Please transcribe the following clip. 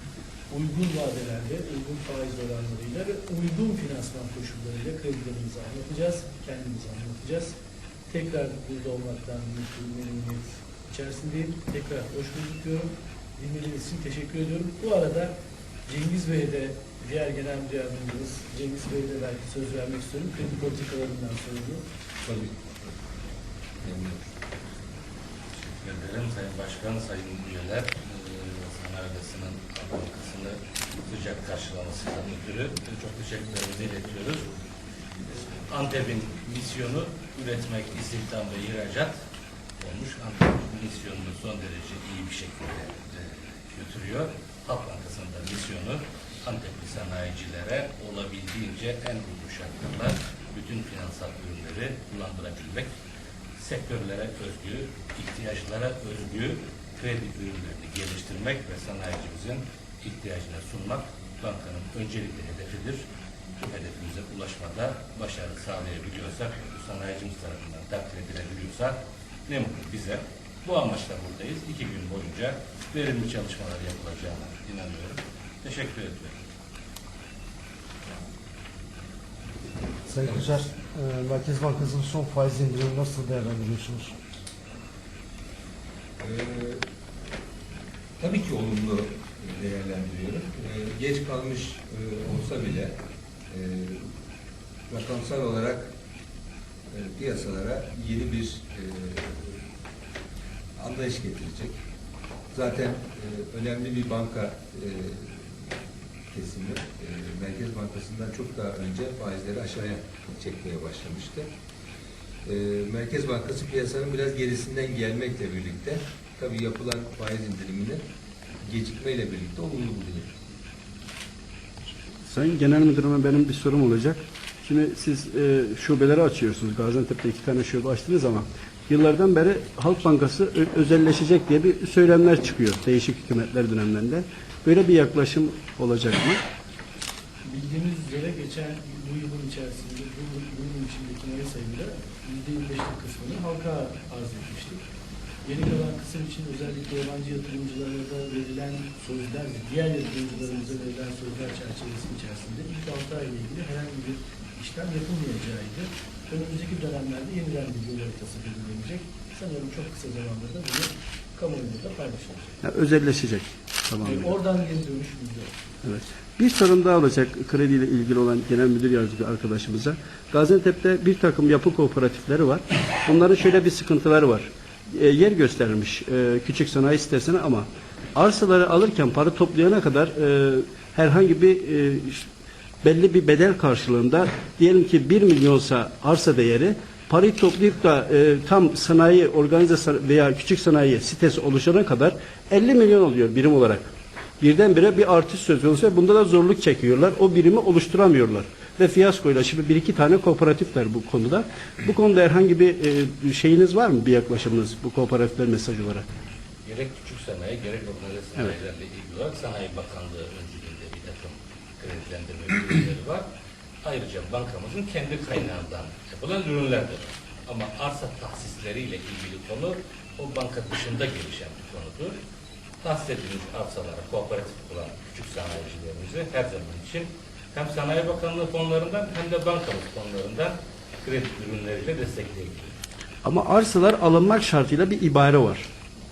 uygun vadelerde, uygun faiz oranlarıyla ve uygun finansman koşullarıyla kredilerimizi anlatacağız, kendimizi anlatacağız. Tekrar burada olmaktan mutlu, memnuniyet içerisindeyim. Tekrar hoş bulduk diyorum. Dinlediğiniz için teşekkür ediyorum. Bu arada Cengiz Bey'e de diğer genel müdür yardımcımız Cengiz Bey'e de belki söz vermek istiyorum. Kredi politikalarından sorumlu. Tabii. Memnun. Ederim Sayın Başkan, Sayın üyeler, eee, Sanayi Odası'nın bankasını sıcak karşılamasından ötürü çok teşekkürlerimizi iletiyoruz. Antep'in misyonu üretmek, istihdam ve ihracat olmuş. Antep misyonunu son derece iyi bir şekilde eee, götürüyor. Halk Bankası'nın da misyonu Antepli sanayicilere olabildiğince en uygun şartlarla bütün finansal ürünleri kullandırabilmek sektörlere özgü, ihtiyaçlara özgü kredi ürünlerini geliştirmek ve sanayicimizin ihtiyacına sunmak bankanın öncelikli hedefidir. Bu hedefimize ulaşmada başarı sağlayabiliyorsak, sanayicimiz tarafından takdir edilebiliyorsa ne mutlu bize. Bu amaçla buradayız. İki gün boyunca verimli çalışmalar yapılacağına inanıyorum. Teşekkür ediyorum. Sayın Koçer, e, Merkez Bankası'nın son faiz indirimini nasıl değerlendiriyorsunuz? Ee, tabii ki olumlu değerlendiriyorum. Ee, geç kalmış e, olsa bile e, rakamsal olarak e, piyasalara yeni bir e, anlayış getirecek. Zaten e, önemli bir banka e, kesimi e, Merkez Bankası'ndan çok daha önce faizleri aşağıya çekmeye başlamıştı. E, Merkez Bankası piyasanın biraz gerisinden gelmekle birlikte tabii yapılan faiz indirimini gecikmeyle birlikte olumlu buluyor. Sayın Genel Müdürüme benim bir sorum olacak. Şimdi siz e, şubeleri açıyorsunuz. Gaziantep'te iki tane şube açtınız ama yıllardan beri Halk Bankası özelleşecek diye bir söylemler çıkıyor değişik hükümetler dönemlerinde. Böyle bir yaklaşım olacak mı? Geçen yılın içerisinde, bu, bu yılın içindeki Mayıs ayında %25'lik kısmını halka arz etmiştik. Yeni kalan kısım için özellikle yabancı yatırımcılara da verilen sözler, diğer yatırımcılarımıza verilen sözler çerçevesi içerisinde ilk 6 ay ile ilgili herhangi bir işlem yapılmayacağıydı. Önümüzdeki dönemlerde yeniden bir yol haritası belirlenecek. Sanıyorum çok kısa zamanda da bunu kamuoyunda da paylaşılacak. Ya, özelleşecek E, tamamen. oradan geri dönüş bizde. Evet. Bir sorun daha olacak krediyle ilgili olan genel müdür yardımcısı arkadaşımıza. Gaziantep'te bir takım yapı kooperatifleri var. Bunların şöyle bir sıkıntıları var. E, yer gösterilmiş e, küçük sanayi sitesine ama arsaları alırken para toplayana kadar e, herhangi bir e, belli bir bedel karşılığında diyelim ki 1 milyonsa arsa değeri parayı toplayıp da e, tam sanayi organize san- veya küçük sanayi sitesi oluşana kadar 50 milyon oluyor birim olarak birdenbire bir artış söz konusu ve bunda da zorluk çekiyorlar. O birimi oluşturamıyorlar. Ve fiyaskoyla şimdi bir iki tane kooperatifler bu konuda. Bu konuda herhangi bir e, şeyiniz var mı? Bir yaklaşımınız bu kooperatifler mesaj olarak? Gerek küçük sanayi gerek organize sanayilerle ilgili olarak Sanayi Bakanlığı öncülüğünde bir takım kredilendirme ürünleri var. Ayrıca bankamızın kendi kaynağından yapılan ürünlerdir. Ama arsa tahsisleriyle ilgili konu o banka dışında gelişen bir konudur. Tahsis edilmiş arsalara kooperatif olan küçük sanayicilerimizi her zaman için hem Sanayi Bakanlığı fonlarından hem de bankamız fonlarından kredi ürünleriyle destekleyebiliriz. Ama arsalar alınmak şartıyla bir ibare var.